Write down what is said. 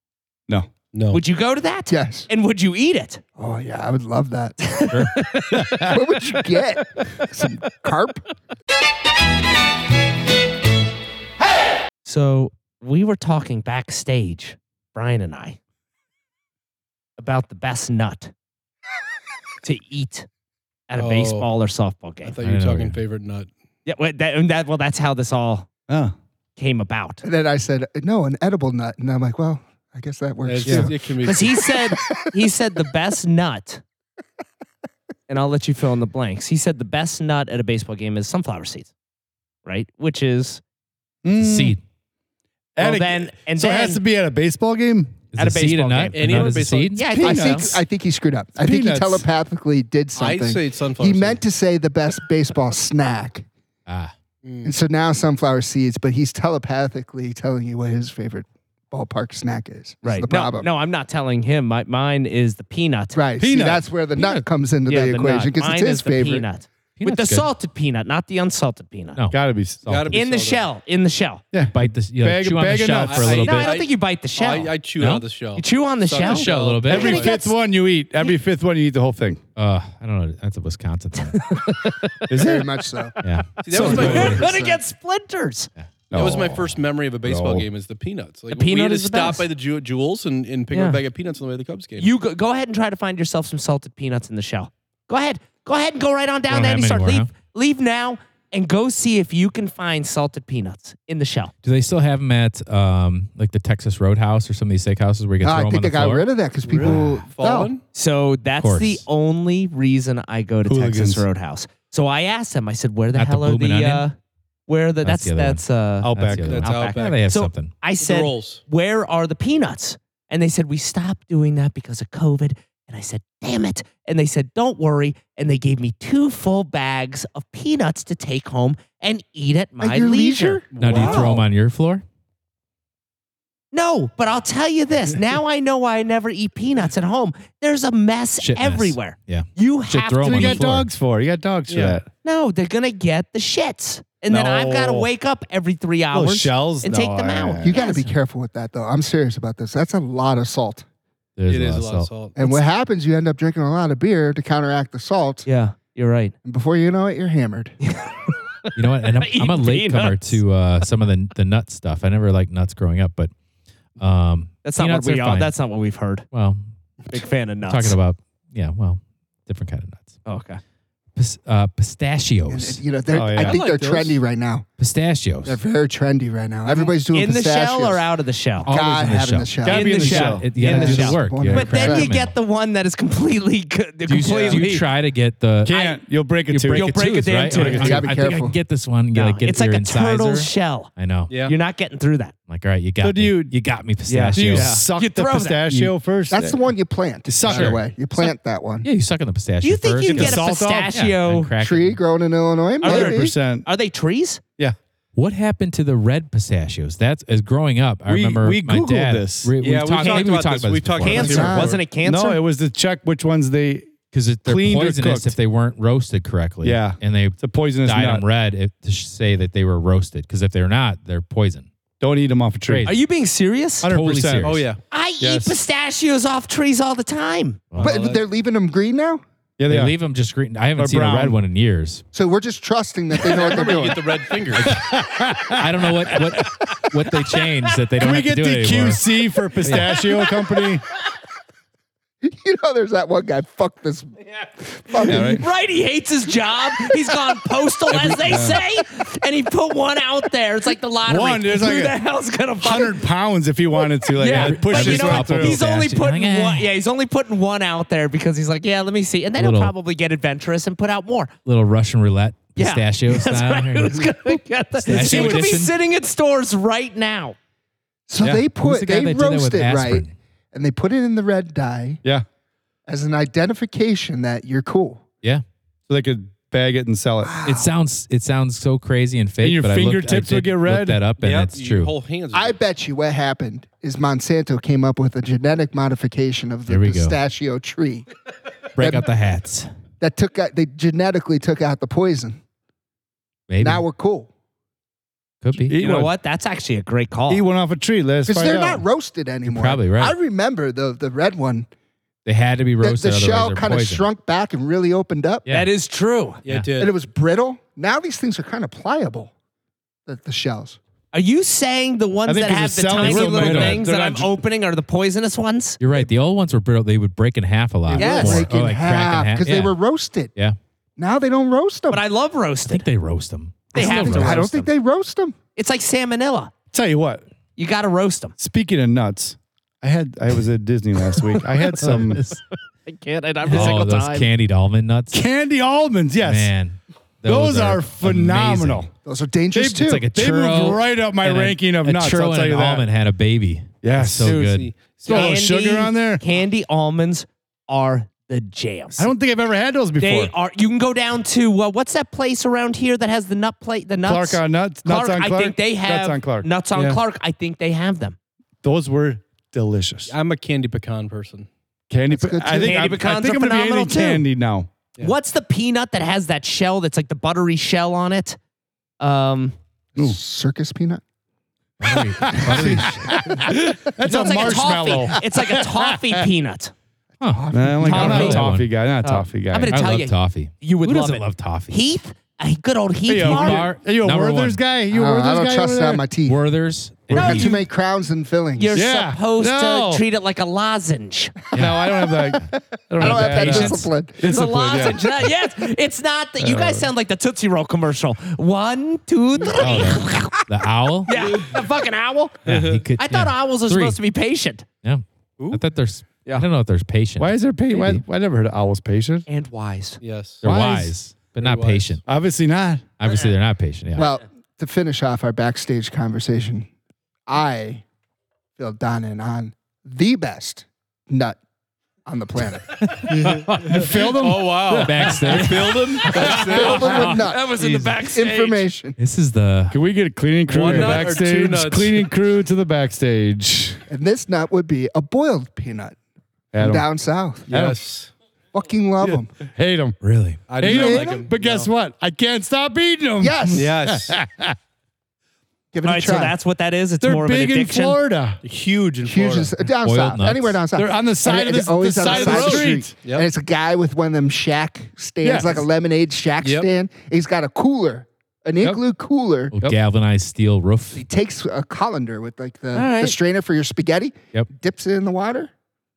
No. No. would you go to that? Yes. And would you eat it? Oh yeah, I would love that. what would you get? Some carp? So we were talking backstage, Brian and I, about the best nut to eat at a Oh. baseball or softball I game. thought I you were know, talking yeah. favorite nut. yeah, well, that, and that, well, that's how this all Oh. came about. And then I said, no, an edible nut. And I'm like, well, I guess that works It's- too. It can be. Because he said he said the best nut, and I'll let you fill in the blanks. He said the best nut at a baseball game is sunflower seeds, right? Which is Mm. Seed. At well, a- then and so then it has to be at a baseball game? Is At a a seed baseball a nut? game. A Any nut other is a baseball- seed? yeah, I think I so. think I think he screwed up. I think he peanuts. telepathically did something. I'd say it's sunflower. he seed. meant to say the best baseball snack. Ah. Mm. And so now sunflower seeds, but he's telepathically telling you what his favorite ballpark snack is. That's right. The No, problem. no, I'm not telling him. My, mine is the peanut. Right. See, Peanut. that's where the nut Peanut. comes into Yeah, the, the equation nut. because Mine it's his is the favorite. peanut. with the Peanut's good. salted peanut, not the unsalted peanut. No. Gotta be something. Gotta be in the salted. shell, in the shell. Yeah. Bite the you know, Bag- chew on the bag of shell nuts. for a little I- No, I bit. don't think you bite the shell. I, I chew No? on the shell. you chew on the Suck shell. the shell a little bit. Every Everybody fifth gets- one you eat. Every fifth one you eat the whole thing. Uh, I don't know. That's a Wisconsin thing. Is Very it? much so. yeah. See, that, was my, You're that gonna get splinters. was my first memory of a baseball No. game is the peanuts. Like, The peanut we had to is the stop best. by the Ju- Jewels and, and pick up Yeah. a bag of peanuts on the way to the Cubs game. You go, go ahead and try to find yourself some salted peanuts in the shell. Go ahead. Go ahead and go right on down Don't to have any them store. Leave, anymore, leave now and go see if you can find salted peanuts in the shell. Do they still have them at um, like the Texas Roadhouse or some of these steakhouses where you can Ah, throw I them on think the they got floor? rid of that because people fallen? So that's course. the only reason I go to Texas Hooligans. Roadhouse. So I asked him. I said, "Where the Not the hell are Bloomin' the Onion? uh, where are the That's that's the other that's, uh Outback. Outback. the other That's one. Outback. Yeah, they have So- something. I the said, rolls. where are the peanuts? And they said, we stopped doing that because of COVID. And I said, damn it. And they said, don't worry. And they gave me two full bags of peanuts to take home and eat at my your leisure. leisure? Now, do you throw them on your floor? No, but I'll tell you this. Now I know why I never eat peanuts at home. There's a mess Shit mess. everywhere. Yeah. You Should have throw What to do on you the got eat. floor. dogs for? You got dogs Yeah. for that. No, they're going to get the shits. And then I've got to No. wake up every three Oh, hours. shells and No, take them I- out. You got to Yes. be careful with that, though. I'm serious about this. That's a lot of salt. There's it a is lot of salt. salt. And what happens, you end up drinking a lot of beer to counteract the salt. yeah, you're right. And before you know it, you're hammered. You know what? And I'm, Eat I'm a latecomer peanuts. to uh, some of the the nut stuff. I never liked nuts growing up, but um, That's not peanuts what we are all, fine. That's not what we've heard. well, Big fan of nuts. talking about yeah, well, different kind of nuts. Oh, okay. Pis- uh, And, pistachios, and, you know, they're, Oh, yeah. I think I like they're those. trendy right now. pistachios. They're very trendy right now. Everybody's doing in the pistachios. shell or out of the shell. Always God, had in the shell. Gotta In be in the the shell. shell. It- you In gotta the do the shell. work. You But gotta But then craft you it. get the one that is completely, good- Do you, completely. do you try to get the? Can't. you'll break a you tooth. break You'll a break a tooth, damn right? tooth. You're like, You gotta be I, think I careful. can get this one. You No, like get it's like your a turtle incisor. shell. I know. Yeah. You're not getting through that. I'm like, all right, you got So me. do you- you got me pistachios. Do you Yeah. suck You the throw that. pistachio first? That's the one you plant. You suck By the it. way, you plant that one. Yeah, you suck on the pistachio. Do you think first, you get the a salt off, yeah, pistachio and crack it. Tree grown in Illinois, Other maybe. percent. Are they trees? Yeah. What happened to the red pistachios? That's as growing up. I We- remember we my Googled dad. this. We, we Yeah, we talked, talked maybe about talked this. about We this talked before. about Cancer. Yeah. Wasn't it cancer? No, it was to check which ones they. because it- they're Cleaned or poisonous cooked. if they weren't roasted correctly. Yeah. and they It's a poisonous dyed nut. them red if, to sh- say that they were roasted. Because if they're not, they're poison. Don't eat them off a tree. Crazy. Are you being serious? 100%. Totally serious. Oh, yeah. I Yes. eat pistachios off trees all the time. But they're leaving them green now, Yeah, They they, are. leave them just green. I haven't Or seen a red brown. one in years. so we're just trusting that they know what they're You doing. get the red finger. I don't know what what what they changed that they don't Can we have get to do the it anymore. QC for pistachio company? You know, there's that one guy. Fuck this. Fucking, Right? He hates his job. He's gone postal, as they say, and he put one out there. It's like the lottery. One, there's Who like the a hell's gonna fucking Hundred pounds if he wanted to. Like, yeah, yeah, push but you this know one what? through. He's only Statue. putting Okay. one. Yeah, he's only putting one out there because he's like, yeah, let me see, and then Little- he'll probably get adventurous and put out more. Little Russian roulette Yeah, pistachio that's style. Right. Who's gonna get that? Pistachio She could be edition. sitting at stores right now. So Yeah. they Who's put the guy that they did that with roast it right, aspirin? and they put it in the red dye Yeah, as an identification that you're cool. Yeah. so they could bag it and sell it. It sounds it sounds so crazy and fake. And your but I looked- I fingertips did will get look red? that up, and that's Your true. whole hands. I bet you what happened is Monsanto came up with a genetic modification of the There we go. pistachio tree Break out the hats. that took out, they genetically took out the poison. Maybe Now we're cool. Could be. You know what? That's actually a great call. He went off a tree. Let's Because find they're out. not roasted You're anymore. probably right. I remember the the red one. they had to be The, roasted. the otherwise shell they're kind of poison. shrunk back and really opened up, Yeah. That is true. Yeah, it and did. it was brittle. Now these things are kind of pliable. The, the shells. Are you saying the ones I think that 'cause have it's the selling tiny so little much. things They're that not I'm ju- opening are the poisonous ones? You're right. The old ones were brittle. They would break in half a lot. Yes. more. Break Or in like crack half because Yeah. they were roasted. Yeah. Now they don't roast them. But I love I think roasted. they roast them. They have to I don't roast think them. they roast them. It's like salmonella. Tell you what. You got to roast them. Speaking of nuts, I had I was at Disney last week. I had some I can't. I'd every oh, those candied almond nuts. candy almonds. Yes, Man, those, are, amazing. phenomenal. Those are dangerous They- too. It's like a They churro moved right up my and a- ranking of a nuts. Churro I'll tell and you an that. almond had a baby. Yes. It's so good. Seriously. Throw a Oh, little sugar on there. Candy almonds are the jams. I don't think I've ever had those before. They are. You can go down to uh, what's that place around here that has the nut plate, the nuts. Clark on nuts. Clark, nuts on Clark. I think they have nuts on Clark. Nuts on Yeah. Clark. I think they have them. Those were delicious. I'm a candy pecan person. Candy. That's pe- good, I too. think Candy I'm, I pecans think are I'm gonna be phenomenal, eating too. candy now. Yeah. What's the peanut that has that shell that's like the buttery shell on it? Um, circus peanut. Buttery- buttery sh- That's no, a it's like marshmallow. A toffee. It's like a toffee peanut. Huh. Nah, I'm, like, I'm not Toffee. Oh. a toffee guy. Not a toffee guy. I'm gonna I tell love you, toffee. You would Who love doesn't it. love toffee? Heath, a good old Heath. Hey, yo, Mark. Mark. Hey, yo, Number Werther's one. guy. Uh, I You don't, Werther's I don't guy trust over that there? on my teeth. Werther's. I got Werther's. too many crowns and fillings. You're Yeah. supposed No. to treat it like a lozenge. No, Oh, I don't have that. I don't, I don't have that that patience. discipline. It's a Discipline, yeah. Uh. lozenge. Not- yes, it's not that. You guys sound like the Tootsie Roll commercial. One, two, three. Oh, the, the owl. Yeah, the fucking owl. Yeah, he could- I thought yeah. owls are Three. supposed to be patient. Yeah. I thought there's. I don't know if there's patient. Why is there patient? Why, Maybe. why I never heard of owls patient? And wise. Yes. They're Wise. wise, but not wise. patient. Obviously not. Obviously, they're not patient. Yeah. Well, to finish off our backstage conversation, I filled Don in on the best nut on the planet. Filled them. Oh wow. Backstage. Build them. Filled him with nuts. That was in the Jesus. backstage. Information. This is the Can we get a cleaning crew One to the nut or two backstage? nuts? Cleaning crew to the backstage. And this nut would be a boiled peanut from Adam, down south. Yes. Fucking love them. hate them. really. I Hate do not them. like them. But guess what? I can't stop eating them. Yes. Yes. Give it All a right, try. so that's what that is. It's They're more big of an in addiction. Florida. Huge in huge Florida. as, down Boiled south. nuts. Anywhere down south. They're on the side And of it's this- always the on side of the of the street. street. Yep. And it's a guy with one of them shack stands, Yes. like a lemonade shack Yep. stand. He's got a cooler, an Yep. igloo cooler. Little Galvanized steel roof. He takes a colander with like the, right. the strainer for your spaghetti. Yep. Dips it in the water.